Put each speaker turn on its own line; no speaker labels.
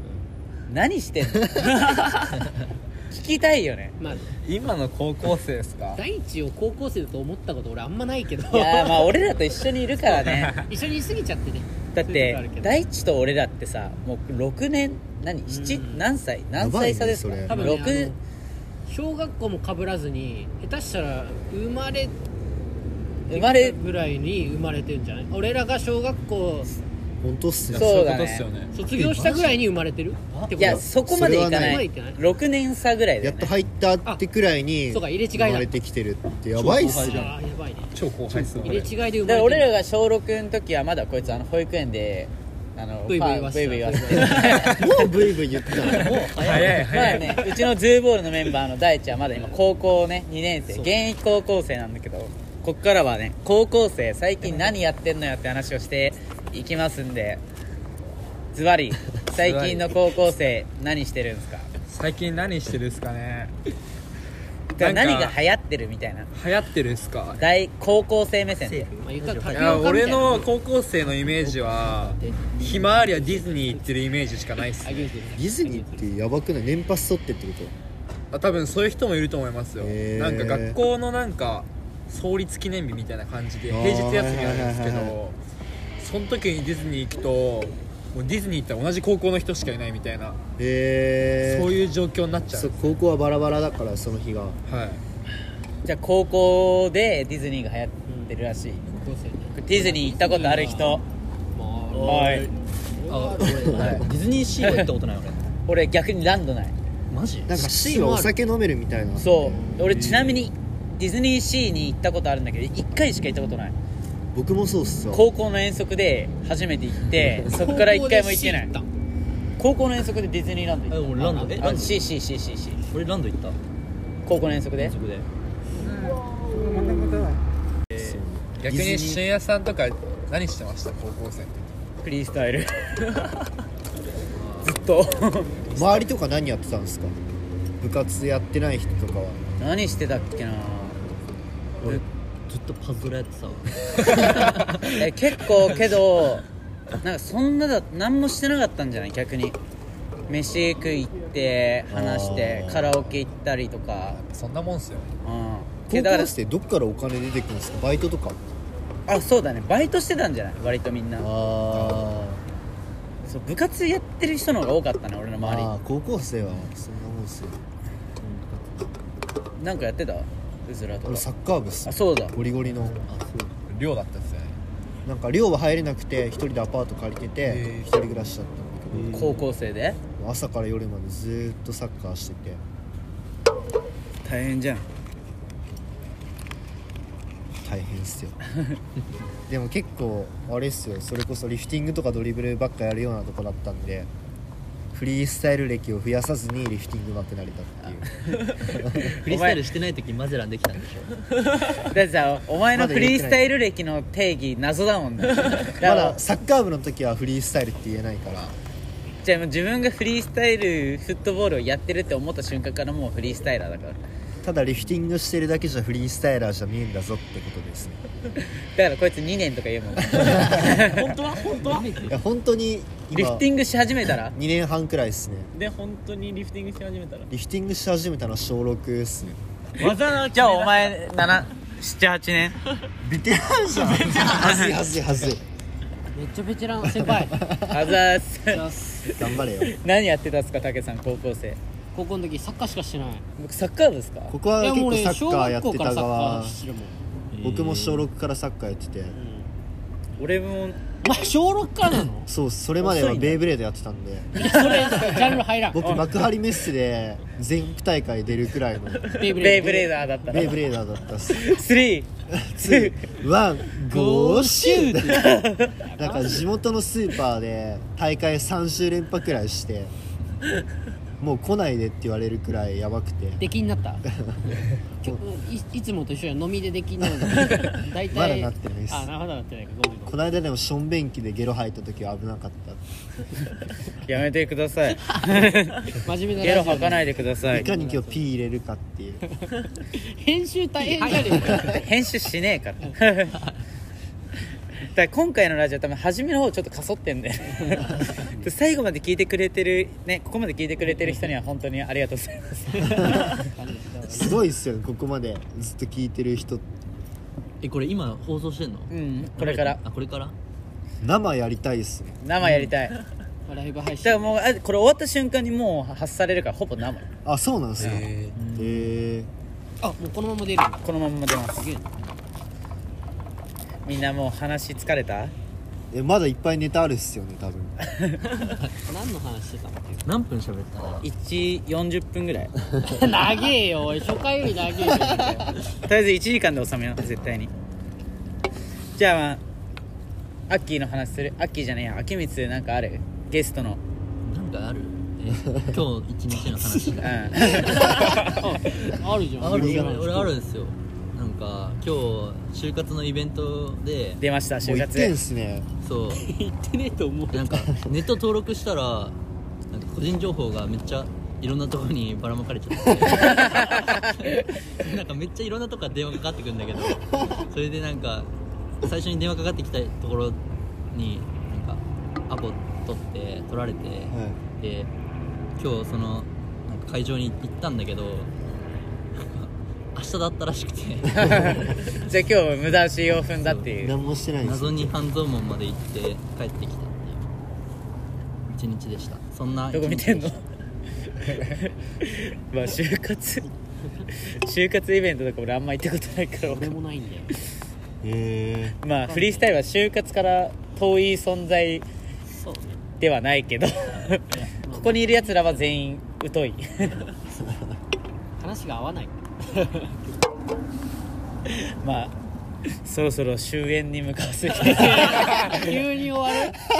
何してんの聞きたいよね
まあ
今の高校生ですか
大地を高校生だと思ったこと俺あんまないけど
いやーまあ俺らと一緒にいるか らね
一緒にいすぎちゃってね
だっ
そういうことある
て
けど
大地と俺らってさもう6年何7何歳何歳差ですか、
や
多
ば
分、ね
6、
あの小学校もかぶらずに下手したら生まれ
生まれ
ぐらいに生まれてるんじゃない俺らが小学校
え本当っすね
そうだ
いやそういうことっす
ね
よね
卒業したぐらいに生まれてるってこと
いやそこまでいかない
それはない
6年差ぐらいだ
や
よ
っ
ね
と入ったってくらいに
そうか入れ違い
生
だ
まれてきてるってやばいっすね
あーやばいね
超後輩っすよ
入れ違いで生まれてる
だから俺らが小6の時はまだこいつあの保育園であの
ブイブイ
パ
言わ
ーブ
せ
イ
た
ブイ言わせてま
もうブイブイ言ってたの
早い
あ
早い
ねうちのズーボールのメンバーの大地はまだ今高校ね2年生現役高校生なんだけどこっからはね高校生最近何やってんのよって話をしていきますんでズバ リ最近の高校生何してるんですか
最近何してるっすかねなんか
何が流行ってるみたいな
流行ってるっすか
大高校生目線で
まあ言ったらタ
い
ピオ
や
カみたい
俺
な
の高校生のイメージはひまわりはディズニー行ってるイメージしかないっす
あげるけど
ディズニーってやばくない年パス取ってってこと
あ多分そういう人もいると思いますよ
へー
なんか学校のなんか創立記念日みたいな感じで
あー
平日休みあるんですけ
はいはいはい
どその時にディズニー行くともうディズニー行ったら同じ高校の人しかいないみたいな、
え
そういう状況になっちゃ
そう
う
高校はバラバラだからその日が
はい
じゃあ高校でディズニーが流行ってるらしい、ディズニー行ったことある人はい
ディズニーシーは行ったことない
俺逆にランドない
俺マジ
なんか C はお酒飲めるみたいな
そう俺ちなみにディズニーシーに行ったことあるんだけど1回しか行ったことない
僕もそうっすわ
高校の遠足で初めて行 ってそこから1回も行ってない高校の遠足でディズニーランド行っ
俺ランドえ
た
ラ
あ
ンド
CCCCC
俺ランド行った
高校の遠足で
そこで
逆に深夜さんとか何してました高校生の
フリースタイ ルずっと
周りとか何やってたんですか部活やってない人とかは
何してたっけな
ずっとパズルやってさ
え結構けどなんかそんなだ何もしてなかったんじゃない逆に飯食い行って話して
あー
カラオケ行ったりとか
時そんなもんっすよ
うんけどだか
高校
ら
生どっからお金出てくるんですかバイトとか
あそうだねバイトしてたんじゃない割とみんな
あ
そう部活やってる人の方が多かったね俺の
ー
周
あー高校生はそんなもんっすよ
りなんかやってたうずらとか
俺サッカー部っす
あそうだ
ゴリゴリの
寮だったっすよね
なんか寮は入れなくて一人でアパート借りてて一人暮らしだったんだけど
高校生で
朝から夜までずーっとサッカーしてて
大変じゃん
大変っすよ でも結構あれっすよそれこそリフティングとかドリブルばっかやるようなとこだったんでフリースタイル歴を増やさずにリフティング上手くなれたっ ていう
フリースタイルしてない時マゼランできたんでしょ
だってさお前のフリースタイル歴の定義謎だもんねだから
まだサッカー部の時はフリースタイルって言えないから
じゃあもう自分がフリースタイルフットボールをやってるって思った瞬間からもうフリースタイラーだから
ただリフティングしてるだけじゃフリースタイラーじゃねえんだぞってことですね
だからこいつ2年とか言うもん
本 当は本当はい
や本当に
リ
今
フティ
2
ングし始めたら
年半くらいですね
で本当にリフティングし始めたら
リフティングし始めたのは小6ですね
技の
じゃあお前778年
ベテラン じゃんはずいはずいはずい
めっちゃベテラン先輩
あざーす
頑張れよ
何やってたっすか武さん高校生
高校の時サッカーしかしてない
僕サッカー部ですか
ここはい
や
結
もう
構
俺
サ
小
ッカーや
学
って
校か
た
らサッカ
側
ーしてるもんう
僕も小6からサッカーやってて
ん
俺も
お前小6からな の
そうそれまではベイブレードやってたんで
いやそれジャンル入らん
僕幕張メッセで全国大会出るくらいの
ベイブ
ベイブレー
ー
ダーだったら
ベイブレーダーだったっす
3
ワンゴーシュートなんか地元のスーパーで大会3週連覇くらいしてもう来ないでって言われるくらいやばくて
出禁にな ったきょいいつもと一緒や飲みで出禁になるんだけど 大体
まだなってないです
あまだなってないかごめんごめん
この間でもしょんべん機でゲロ吐いた時は危なかった
やめてください
真面目な
ゲロ
ラジオ
吐かないでくださ
い
い
かに今日 P 入れるかっていう
編集大変じゃねえ か
編集しねえから だから今回のラジオ多分初めの方ちょっとかそってんで 最後まで聞いてくれてるねここまで聞いてくれてる人には本当にありがとうございます
すごいっすよねここまでずっと聞いてる人
えこれ今放送してんの
うんこれから
あこれから
生やりたいっすね
生やりたい、だか
ライブ配信
らもうあこれ終わった瞬間にもう発されるからほぼ生
あそうなんですかへ
え
え
あもうこのまま出るんだ
このまんま出ます
すげえな
みんなもう話疲れた
えまだいっぱいネタあるっすよね多分
何の話してた の
何分喋ったの
140分ぐらい
長えよおい初回より長えよ
とりあえず1時間で収めよう絶対にじゃあ、まあ、アッキーの話するアッキーじゃねえや秋光なんかあるゲストの
なんかあるえ今日一日の話
う
が
ん
あるじゃん
ある
よ
俺俺あるんですよなんか今日就活のイベントで
出ました
も
就
う行ってん
活
すね
そう
言ってねえと思う
なんかネット登録したらなんか個人情報がめっちゃいろんなとこにばらまかれち ゃってなんかめっちゃいろんなとこから電話かかってくるんだけどそれでなんか最初に電話かかってきたところになんかアポ取って取られて、
はい
で今日そのなんか会場に行ったんだけどなんか明日だったらしくて
じゃあ今日無駄足を踏んだっていう
何もしてないです
謎に半蔵門まで行って帰ってきたっていう一日でしたそんな一
ど
日
こ見てんのまあ就活 就活イベントとか俺あんま行ったことないから分
俺
かんない
もないんだよ
え
まあフリースタイルは就活から遠い存在
そうね
ではないけど ここにいるやつらは全員疎い
話が合わない
まあそろそろ終焉に向かわせて
急に終わる